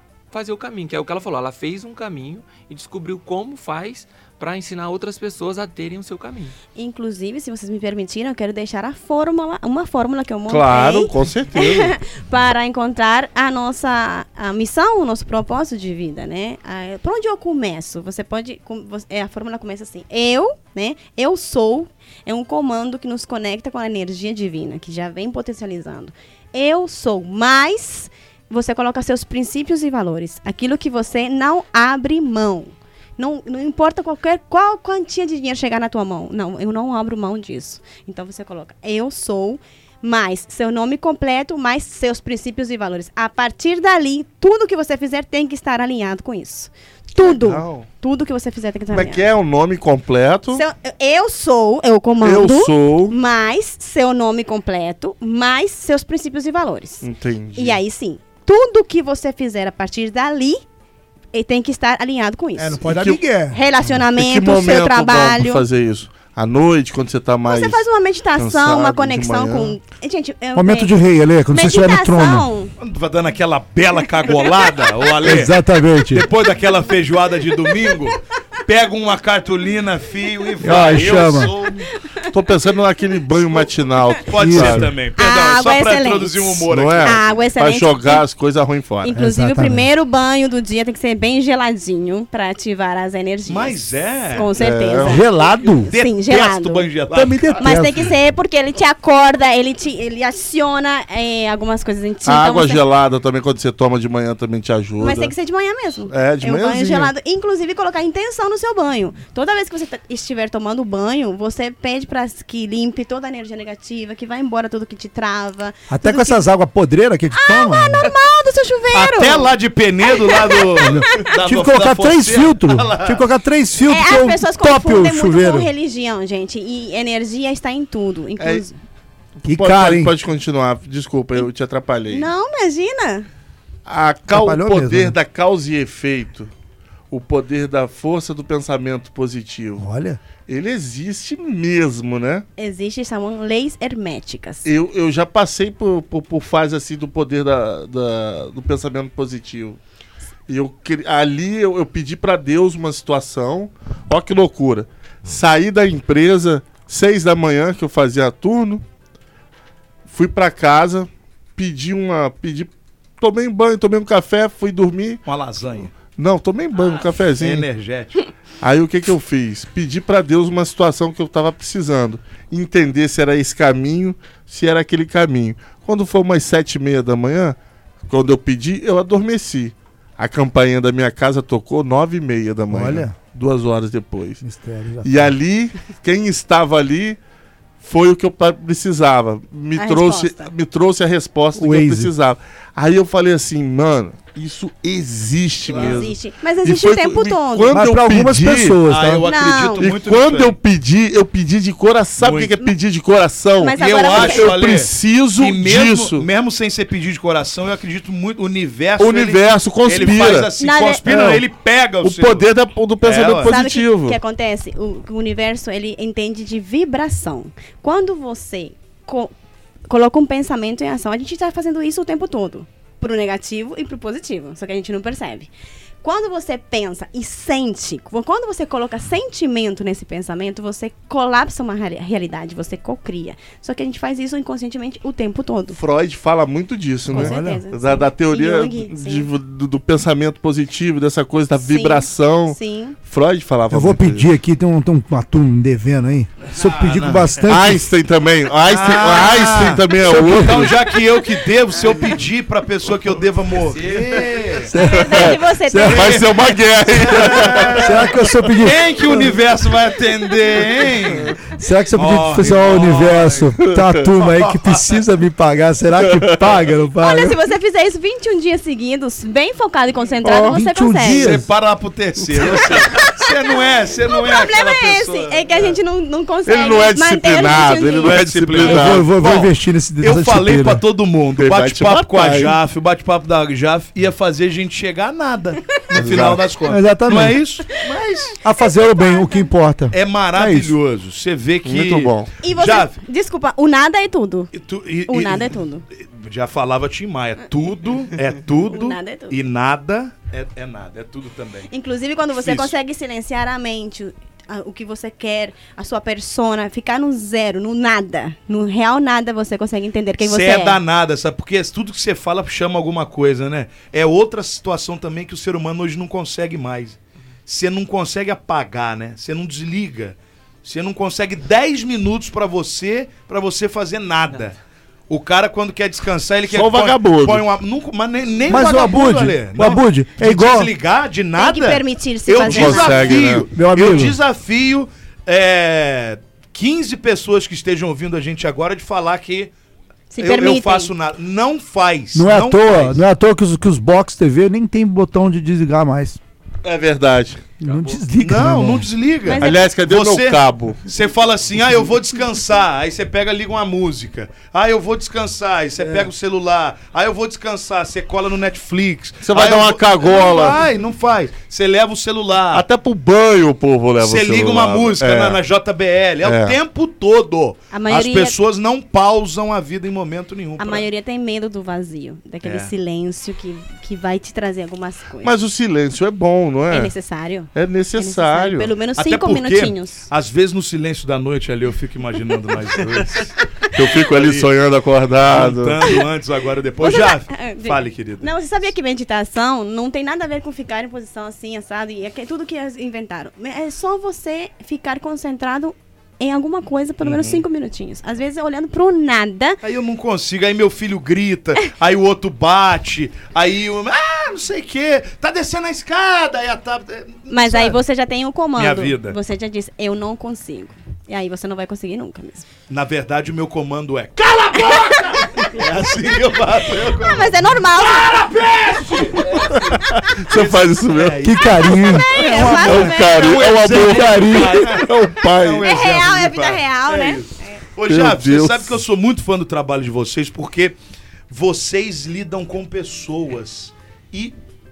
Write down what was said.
fazer o caminho, que é o que ela falou. Ela fez um caminho e descobriu como faz para ensinar outras pessoas a terem o seu caminho. Inclusive, se vocês me permitirem, eu quero deixar a fórmula, uma fórmula que eu montei Claro, com certeza. para encontrar a nossa a missão, o nosso propósito de vida, né? Ah, Por onde eu começo? Você pode. com- você- é, A fórmula começa assim. Eu, né? Eu sou. É um comando que nos conecta com a energia divina, que já vem potencializando. Eu sou mais. Você coloca seus princípios e valores. Aquilo que você não abre mão. Não, não importa qualquer qual quantia de dinheiro chegar na tua mão. Não, eu não abro mão disso. Então você coloca, eu sou mais seu nome completo, mais seus princípios e valores. A partir dali, tudo que você fizer tem que estar alinhado com isso. Tudo. Legal. Tudo que você fizer tem que estar Como é alinhado. que é o nome completo? Seu- eu sou, eu comando, Eu sou. mais seu nome completo, mais seus princípios e valores. Entendi. E aí sim, tudo que você fizer a partir dali eh, tem que estar alinhado com isso. É, não pode dar ninguém. Em que Relacionamento, momento seu dá pra trabalho. fazer isso? À noite, quando você tá mais... Você faz uma meditação, cansado uma de conexão manhã. com. Eh, Gente, eu, Momento eh, de rei, Ale, quando você estiver no um trono. meditação. Quando vai dando aquela bela cagolada, ô Ale, Exatamente. depois daquela feijoada de domingo, pega uma cartolina, fio e Ai, chama. sou- um- Tô pensando naquele banho matinal. Pode ser Sabe? também. Perdão, Ah, é só água pra excelente. introduzir um humor Não aqui. é? A água é Pra excelente. jogar as coisas ruins fora. Inclusive, Exatamente. o primeiro banho do dia tem que ser bem geladinho pra ativar as energias. Mas é. Com certeza. Gelado? Sim, gelado. banho gelado. Também detesto. Mas tem que ser porque ele te acorda, ele te ele aciona eh, algumas coisas em ti. A então água você- gelada também, quando você toma de manhã, também te ajuda. Mas tem que ser de manhã mesmo. né? É, de É um banho manhãzinha. gelado. Inclusive, colocar intenção no seu banho. Toda vez que você t- estiver tomando banho, você pede pra que limpe toda a energia negativa, que vá embora tudo que te trava. Até tudo Ah, com essas águas podreiras que a gente toma. que... Normal do seu chuveiro! Até lá de Penedo, lá do. da- Tive Tá da que colocar Fonseca. três filtros. Tive que colocar três É, filtros as que eu pessoas tope o confundem muito chuveiro. com religião, gente. E energia está em tudo. Inclusive. E Pode, cara, pode- hein? pode continuar. Desculpa, eu te atrapalhei. Não, imagina. A cal- o Atrapalhou poder mesmo, né? da causa e efeito. O poder da força do pensamento positivo. Olha, Ele existe mesmo, né? Existem, chamam leis herméticas. Eu, eu já passei por, por, por fase assim do poder da, da- do pensamento positivo. E eu, cri- ali eu, eu pedi pra Deus uma situação. Ó que loucura. Saí da empresa, seis da manhã, que eu fazia turno. Fui pra casa, pedi uma. Pedi, tomei um banho, tomei um café, fui dormir. Uma lasanha. É Não, tomei Ah, banho, um cafezinho. Energético. Aí o que que eu fiz? Pedi pra Deus uma situação que eu tava precisando. Entender se era esse caminho, se era aquele caminho. Quando foi umas sete e meia da manhã, quando eu pedi, eu adormeci. A campainha da minha casa tocou nove e meia da manhã. Olha. Duas horas depois. mistério. já. E ali, quem estava ali foi o que eu pa- precisava. Me, A trouxe, resposta. me trouxe a resposta O do que eu Waze. precisava. Aí eu falei assim, mano, isso existe mesmo. Existe. Mas E existe foi o tempo e todo. Quando Mas eu pra algumas pedi, pessoas, Ah, tá? eu Não. acredito e muito quando nisso eu aí. pedi, eu pedi de coração. Sabe o que que é pedir de coração? Mas E eu Agora acho, eu Ale, preciso que mesmo, disso. mesmo sem ser pedido de coração, eu acredito muito. O universo. o universo Ele, ele faz conspira. assim, Na- conspira, É. ele pega o, o seu- poder da- do ué. pensamento Sabe o que- positivo. que, é acontece? O, o universo ele entende de vibração. Quando você co- coloca um pensamento em ação, a gente está fazendo isso o tempo todo. Pro negativo e pro positivo. Só que a gente não percebe. Quando você pensa e sente, quando você coloca sentimento nesse pensamento, você colapsa uma reali- realidade, você cocria. Só que a gente faz isso inconscientemente o tempo todo. Freud fala muito disso, Com né? certeza, Da, sim. da teoria Jung, de- sim. do, do pensamento positivo, dessa coisa da Sim, vibração. Sim. Freud falava Eu vou muito pedir aqui, tem um, tem um atum me devendo aí. Se eu pedir com disso. bastante. Einstein também. Einstein, Ah! Einstein também é Então, outro. já que eu que devo, se eu pedir pra pessoa que eu deva morrer. Na verdade, você tem Vai ser uma guerra, hein? Será que eu- se eu pedir. Quem que o universo vai atender, hein? Será que se eu pedir pro Morre, pessoal morre. universo, tá a turma aí que precisa me pagar, será que paga, não Olha, paga? se você fizer isso 21 dias seguidos, bem focado e concentrado, Ó, você 21 consegue. dias. Você para lá pro terceiro. Você, você não é, você não O é aquela problema é pessoa. esse, é que a gente não, não consegue. Ele não é manter disciplinado, os 21 ele não é dias. Eu disciplinado. vou, eu vou- eu vou Bom, investir nesse Eu nessa falei chuteira. pra todo mundo, Ele o vai te bate-papo com a matar, hein? Jaf, o bate-papo da Jaf ia fazer a gente chegar a nada no final das contas. Exatamente. Não é isso? A fazer o bem, o que importa. É maravilhoso. Você vê que. Muito bom. E você, Jaf, desculpa, o nada é tudo. e tu- e- O e- nada é tudo. Já falava Tim Maia, tudo é tudo, O nada é tudo. e nada é, é nada, é tudo também. Inclusive, quando você Difícil. consegue silenciar a mente, o- a- o que você quer, a sua persona, ficar no zero, no nada, no real nada, você consegue entender quem você Você é, é. danada, sabe? Porque é tudo que você fala chama alguma coisa, né? É outra situação também que o ser humano hoje não consegue mais. Você não consegue apagar, né? Você não desliga. Você não consegue 10 minutos pra você, pra você fazer nada. O cara, quando quer descansar, ele Só quer... o põe- vagabundo. Põe uma, nunca, mas nem, nem Mas o vagabundo, Abud, Ale. o Não, Abud, é de igual- Desligar de nada... Tem que permitir-se Eu fazer desafio, nada. Consegue, né? Meu amigo. eu desafio é, 15 pessoas que estejam ouvindo a gente agora de falar que Se eu, permitem. eu faço nada. Não faz. Não é à toa, faz. não é à toa que os, que os box TV nem tem botão de desligar mais. É verdade. Não desliga. meu Não, irmão. não desliga. Mas é- Aliás, cadê o Você- meu cabo? Você fala assim, ah, eu vou descansar. Aí você pega, liga uma música. Ah, eu vou descansar. Aí É. você pega o celular. Ah, eu vou descansar. Você cola no Netflix. Você vai Ah, dar eu uma vou- cagola. Não vai, não faz. Você leva o celular. Até pro banho o povo leva o Você liga uma celular. música É. na, na JBL. É, É. o tempo todo. A maioria- As pessoas não pausam a vida em momento nenhum. A pra- maioria tem medo do vazio, daquele É. silêncio que, que vai te trazer algumas coisas. Mas o silêncio é bom, não é é? necessário? É É necessário. Pelo menos Até cinco porque- minutinhos. Às vezes no silêncio da noite ali eu fico imaginando mais dois. Eu fico ali sonhando acordado. Cantando antes, agora, depois. Você Já. tá- Fale, querido. Não, você sabia que meditação não tem nada a ver com ficar em posição assim, assado, e é que- tudo que eles inventaram. É só você ficar concentrado em alguma coisa, pelo menos cinco minutinhos. Às vezes olhando pro nada. Aí eu não consigo, aí meu filho grita, aí o outro bate, aí o. Ah, não sei o quê. Tá descendo a escada, aí a tábua. Mas aí sabe? você já tem o comando. Minha vida. Você já disse, eu não consigo. E aí você não vai conseguir nunca mesmo. Na verdade, o meu comando é. Cala a boca! é assim que eu faço. Eu... Ah, mas é normal. Você faz isso mesmo. Que carinho. é, É um carinho, é um amor carinho. É um pai. é real, é vida real, né? Ô, Meu Javi, você Deus. sabe que eu sou muito fã do trabalho de vocês, porque vocês lidam com pessoas e